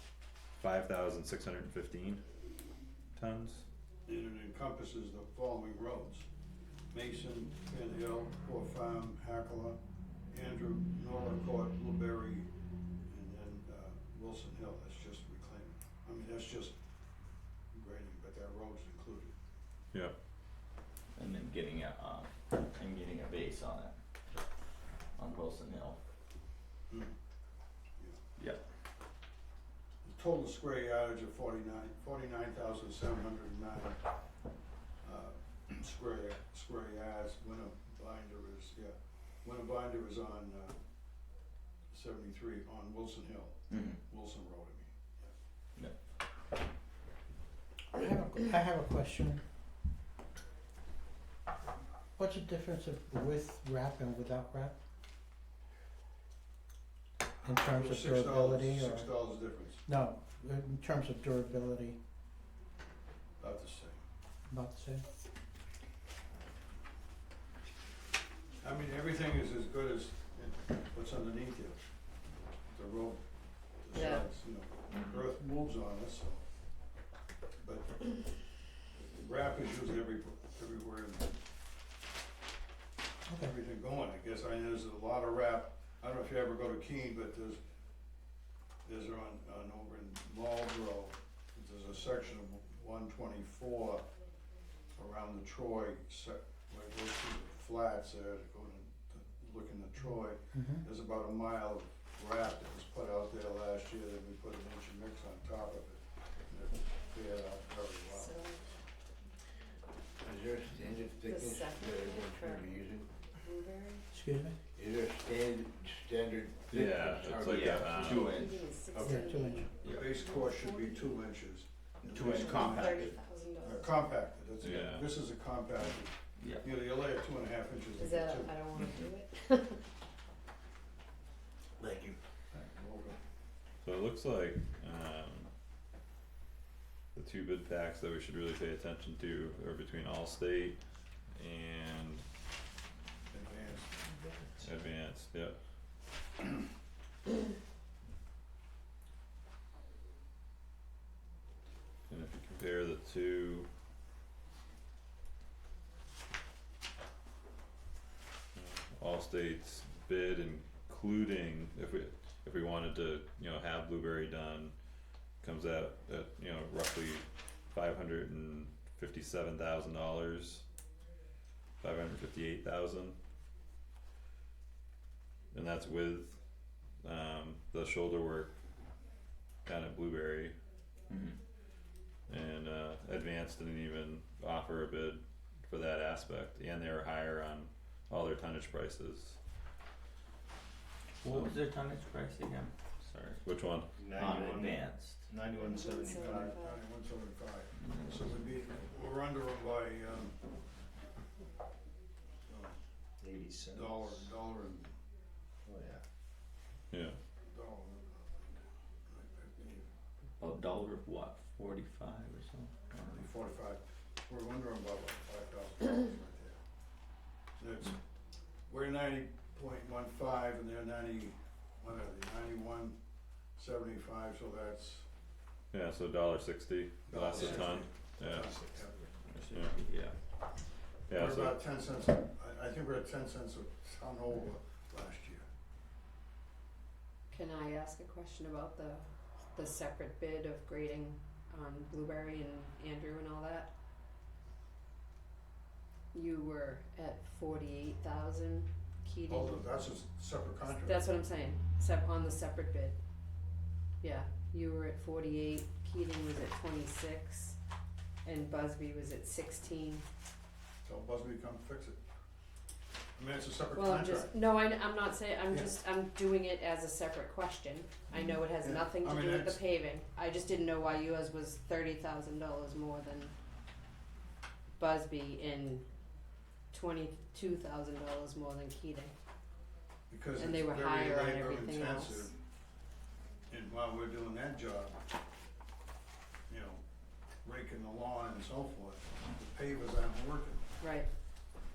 five thousand six hundred and fifteen tons. and it encompasses the following roads. Mason, Van Hill, Poor Farm, Hackler, Andrew, Nolan Court, Blueberry, and then, uh, Wilson Hill, that's just reclaiming. I mean, that's just grading, but that road's included. and then getting a, uh, and getting a base on it, on Wilson Hill. The total square yardage of forty-nine, forty-nine thousand seven hundred and nine, uh, square, square yards, when a binder is, yeah, when a binder is on, uh, seventy-three, on Wilson Hill, Wilson Road, I mean. I have, a- I have a question. What's the difference of with wrap and without wrap? In terms of Six dollars- durability or, Six dollars difference, no, in terms of durability, about the same. about the same? I mean, everything is as good as it- what's underneath you. The rope, the Yeah. sides, you know, earth moves on us, so. But wrap is used every, everywhere, and Okay, everything going, I guess, I know there's a lot of wrap. I don't know if you ever go to Keene, but there's, there's on, on over in Marlboro, there's a section of one twenty-four around the Troy, se- where it goes through the flats there, to go to, to look into Troy. mhm, There's about a mile of wrap that was put out there last year, then we put an inch of mix on top of it. and It fared out very well. So, Is there a standard thickness that second everyone's gonna be using? blueberry, excuse me? Is there a standard, standard Yeah, thickness? it's Are like we- a, um, Two I inch, think it's Yeah, two inch. sixteen, The base course should be two inches, two inch compacted, thirty thousand Uh, dollars. compacted, that's, Yeah. it. this is a compacted. yeah. You know, you lay it two and a half inches. Is in that, two. I don't wanna do it. Thank you. Okay. So it looks like um the two bid packs that we should really pay attention to are between Allstate and Advanced. Advanced, yeah. And if you compare the two. uh, All states bid including, if we, if we wanted to, you know, have Blueberry done, comes out at, you know, roughly five hundred and fifty-seven thousand dollars. Five hundred fifty-eight thousand. And that's with um the shoulder work down at Blueberry Mhm. and uh Advanced didn't even offer a bid for that aspect and they were higher on all their tonnage prices. What was their tonnage price again? Sorry. Which one? On advanced. Ninety-one seventy-five. Seventy-five. Ninety-one seventy-five, so we'd be, we're under them by, um, uh, Eighty cents. dollar, dollar and, Oh, yeah. Yeah, dollar. uh, and- A dollar of what, forty-five or something? I don't know. Forty-five, we're under them by about five thousand dollars right there. That's, we're ninety point one five and they're ninety, what are they, ninety-one seventy-five, so that's. yeah, so dollar sixty, less a ton, yeah, yeah, Yeah. yeah, We're so, about ten cents, a- I, I think we're at ten cents a ton over last year. Can I ask a question about the, the separate bid of grading on Blueberry and Andrew and all that? You were at forty-eight thousand, Keating, Although that's a s- separate contract. that's what I'm saying, sep- on the separate bid. Yeah, you were at forty-eight, Keating was at twenty-six, and Busby was at sixteen. Tell Busby to come fix it. I mean, it's a separate Well, I'm contract. just, no, I, am not saying, I'm Yeah. just, I'm doing it as a separate question. I know it has Yeah. nothing I to mean, do with the that's- paving. I just didn't know why yours was thirty thousand dollars more than Busby and twenty-two thousand dollars more than Keating. Because And they it's were very higher on labor everything else. intensive. And while we're doing that job, you know, raking the lawn and so forth, the pavers aren't working. Right.